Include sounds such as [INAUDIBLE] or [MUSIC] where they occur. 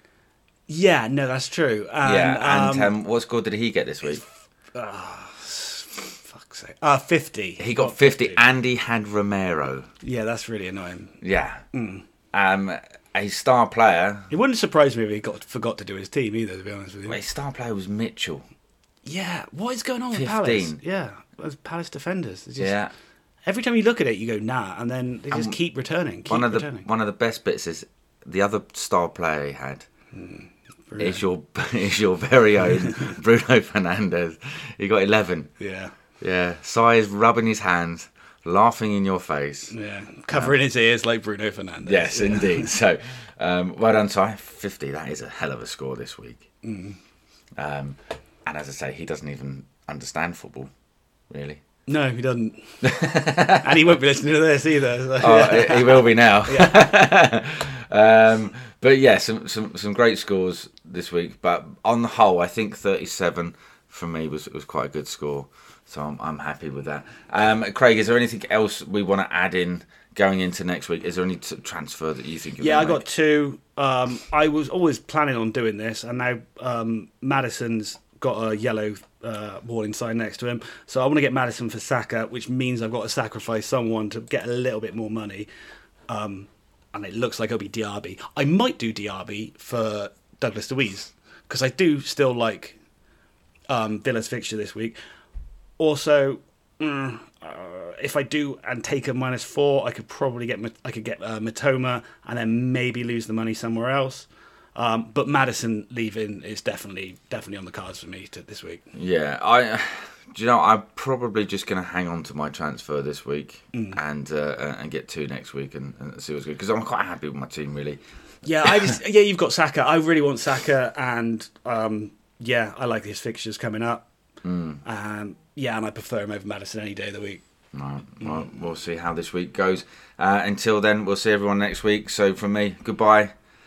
Yeah, no, that's true. And, yeah, um, and um, what score did he get this week? fuck's sake. Uh, 50. He got 50, and he had Romero. Yeah, that's really annoying. Yeah. Um, a star player. It wouldn't surprise me if he got forgot to do his team either, to be honest with you. Wait, star player was Mitchell. Yeah, what is going on with 15. Palace? Yeah, those Palace defenders. They Just, Yeah. Um, Every time you look at it, you go nah, and then they just keep returning. Keep One of the returning. one of the best bits is the other star player he had. Is your [LAUGHS] is your very [LAUGHS] own Bruno Fernandez? He got eleven. yeah, Yeah, Sai is rubbing his hands, laughing in your face. yeah, covering his ears like Bruno Fernandez. Yes, [LAUGHS] indeed. So, um, well done, Ty. 50, that is a hell of a score this week. Um, and as I say, he doesn't even understand football, really. No, he [LAUGHS] doesn't. and he won't be listening to this either. So, Oh, yeah. he- he will be now. [LAUGHS] [LAUGHS] um, but yeah, some, some, some great scores this week. But on the whole, I think 37 for me was, was quite a good score. So I'm, I'm happy with that. Um, Craig, is there anything else we want to add in going into next week? Is there any t- transfer that you think? You're Yeah, I gonna got two. Um, I was always planning on doing this, and now um, Madison's got a yellow uh, warning sign next to him. So I want to get Madison for Saka, which means I've got to sacrifice someone to get a little bit more money. Um, and it looks like it'll be Diaby. I might do Diaby for Douglas Luiz because I do still like um, Villa's fixture this week. Also, mm, uh, if I do and take a minus four, I could probably get Ma- I could get uh, Matoma and then maybe lose the money somewhere else. Um, but Madison leaving is definitely definitely on the cards for me to, this week. Yeah, I. Do you know? I'm probably just going to hang on to my transfer this week Mm. and uh, uh, and get two next week and, and see what's good because I'm quite happy with my team really. Yeah, I just yeah you've got Saka. I really want Saka, and um, yeah, I like his fixtures coming up. Um, yeah, and I prefer him over Madison any day of the week. Right, well, we'll see how this week goes. Uh, until then, we'll see everyone next week. So from me, goodbye.